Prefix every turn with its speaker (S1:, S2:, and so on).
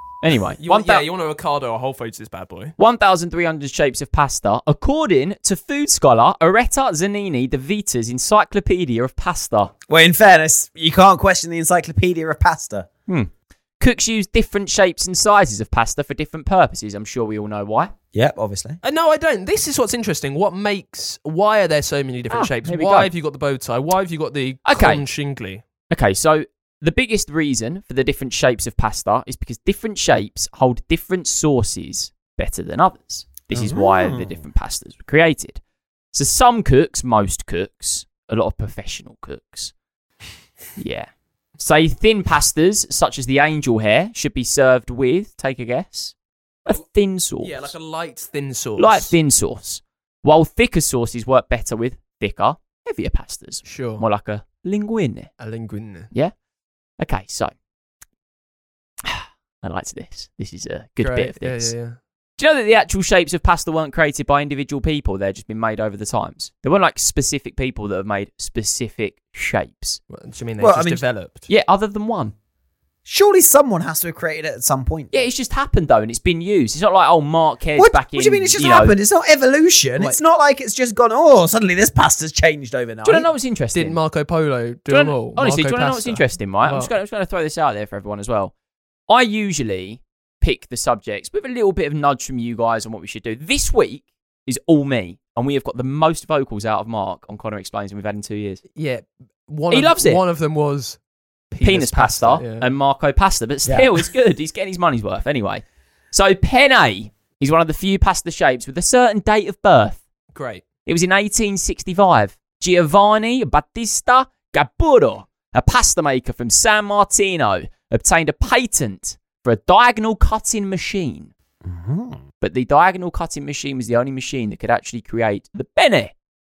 S1: Anyway,
S2: You
S1: one
S2: want,
S1: thou-
S2: yeah, you want a Ocado or Whole Foods, this bad boy.
S1: 1,300 shapes of pasta, according to food scholar Areta Zanini de Vita's Encyclopedia of Pasta.
S3: Well, in fairness, you can't question the encyclopedia of pasta.
S2: Hmm.
S1: Cooks use different shapes and sizes of pasta for different purposes. I'm sure we all know why.
S3: Yep, obviously.
S2: Uh, no, I don't. This is what's interesting. What makes? Why are there so many different
S1: Ah,
S2: shapes?
S1: here
S2: Why
S1: we go.
S2: have you got the bow tie? Why have you got the
S1: Okay.
S2: con shingly?
S1: Okay, so the biggest reason for the different shapes of pasta is because different shapes hold different sauces better than others. This is why
S2: Oh.
S1: the different pastas were created. So some cooks, most cooks, a lot of professional cooks, yeah, say thin pastas such as the angel hair should be served with, take a guess, a thin sauce.
S2: Yeah, like a light thin sauce.
S1: light thin sauce. While thicker sauces work better with thicker, heavier pastas.
S2: Sure.
S1: More like a linguine.
S2: a linguine.
S1: Yeah. Okay. So I liked this. This is a good bit
S2: Great.
S1: of this.
S2: Yeah, yeah, yeah.
S1: Do you know that the actual shapes of pasta weren't created by individual people? They've just been made over the times. There weren't like specific people that have made specific shapes.
S2: What, do you mean they
S3: Well, I
S2: just
S3: mean-
S2: developed?
S1: Yeah, other than one.
S3: Surely someone has to have created it at some point.
S1: Yeah, it's just happened though, and it's been used. It's not like oh, Mark Cares
S3: What,
S1: back in.
S3: what do you mean it's just
S1: know-
S3: happened? It's not evolution. It's not like it's just gone, oh, suddenly this pasta's changed overnight.
S1: Do you know what's interesting?
S2: Didn't Marco Polo do
S1: Do you
S2: them
S1: wanna-
S2: all?
S1: Honestly,
S2: Marco
S1: do you want to know what's
S2: Pasta.
S1: interesting, right? I'm,
S2: Well-
S1: just gonna, I'm just going to throw this out there for everyone as well. I usually pick the subjects with a little bit of nudge from you guys on what we should do. This week is all me, and we have got the most vocals out of Mark on Connor Explains, and we've had in two years.
S2: Yeah, one
S1: He
S2: of,
S1: loves it.
S2: One of them was penis,
S1: Penis pasta, Um,
S2: yeah.
S1: and Marco pasta, but still, it's good. He's getting his money's worth anyway. So, penne is one of the few pasta shapes with a certain date of birth.
S2: Great.
S1: It was in 1865. Giovanni Battista Gaburo, a pasta maker from San Martino, obtained a patent for a diagonal cutting machine. But the diagonal cutting machine was the only machine that could actually create the penne